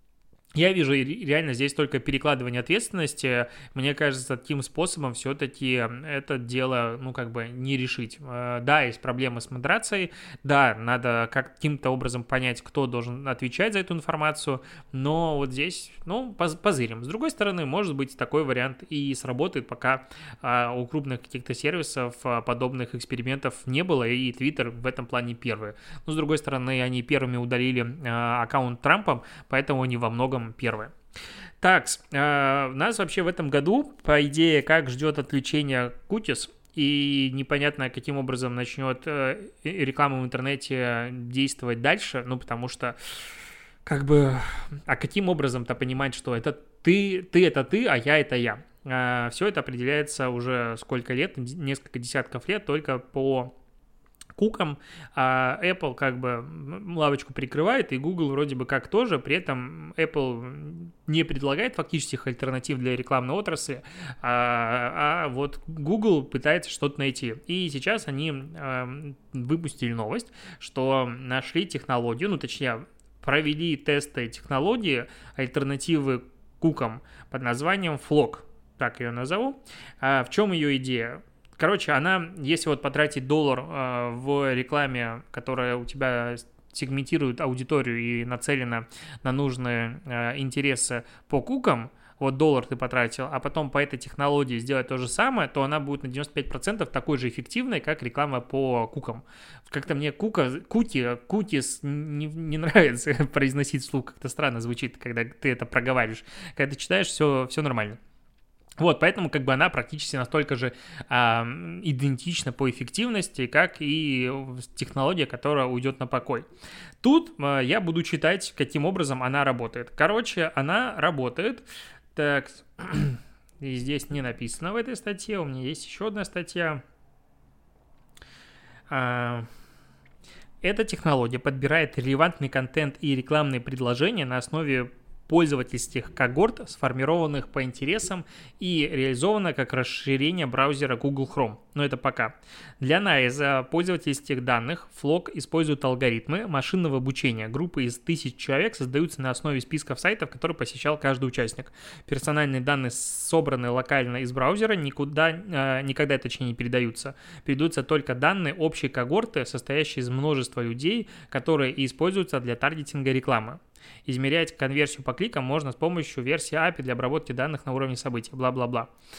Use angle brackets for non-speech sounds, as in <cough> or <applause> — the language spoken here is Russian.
Я вижу реально здесь только перекладывание ответственности. Мне кажется, таким способом все-таки это дело, ну, как бы не решить. Э, да, есть проблемы с модерацией, да, надо каким-то образом понять, кто должен отвечать за эту информацию, но вот здесь, ну, позырим. С другой стороны, может быть, такой вариант и сработает, пока а, у крупных каких-то сервисов а, подобных экспериментов не было, и Twitter в этом плане первый. Но, с другой стороны, они первыми удалили а, аккаунт Трампа, поэтому они во многом первое. Так, э, нас вообще в этом году, по идее, как ждет отключение Кутис, и непонятно, каким образом начнет э, реклама в интернете действовать дальше, ну, потому что, как бы, а каким образом-то понимать, что это ты, ты это ты, а я это я? Э, все это определяется уже сколько лет, несколько десятков лет, только по куком, а Apple как бы лавочку прикрывает, и Google вроде бы как тоже, при этом Apple не предлагает фактических альтернатив для рекламной отрасли, а, а вот Google пытается что-то найти. И сейчас они э, выпустили новость, что нашли технологию, ну точнее провели тесты технологии альтернативы кукам под названием Flock, так ее назову. А в чем ее идея? Короче, она, если вот потратить доллар э, в рекламе, которая у тебя сегментирует аудиторию и нацелена на нужные э, интересы по кукам, вот доллар ты потратил, а потом по этой технологии сделать то же самое, то она будет на 95% такой же эффективной, как реклама по кукам. Как-то мне кука, куки, кукис не, не нравится <laughs> произносить вслух, как-то странно звучит, когда ты это проговариваешь. Когда ты читаешь, все, все нормально. Вот, поэтому как бы она практически настолько же а, идентична по эффективности, как и технология, которая уйдет на покой. Тут а, я буду читать, каким образом она работает. Короче, она работает. Так, <clears throat> и здесь не написано в этой статье, у меня есть еще одна статья. А, эта технология подбирает релевантный контент и рекламные предложения на основе пользовательских когорт, сформированных по интересам и реализовано как расширение браузера Google Chrome. Но это пока. Для анализа пользовательских данных Flock использует алгоритмы машинного обучения. Группы из тысяч человек создаются на основе списков сайтов, которые посещал каждый участник. Персональные данные собраны локально из браузера, никуда, э, никогда точнее не передаются. Передаются только данные общей когорты, состоящие из множества людей, которые используются для таргетинга рекламы. Измерять конверсию по кликам можно с помощью версии API для обработки данных на уровне событий, бла-бла-бла.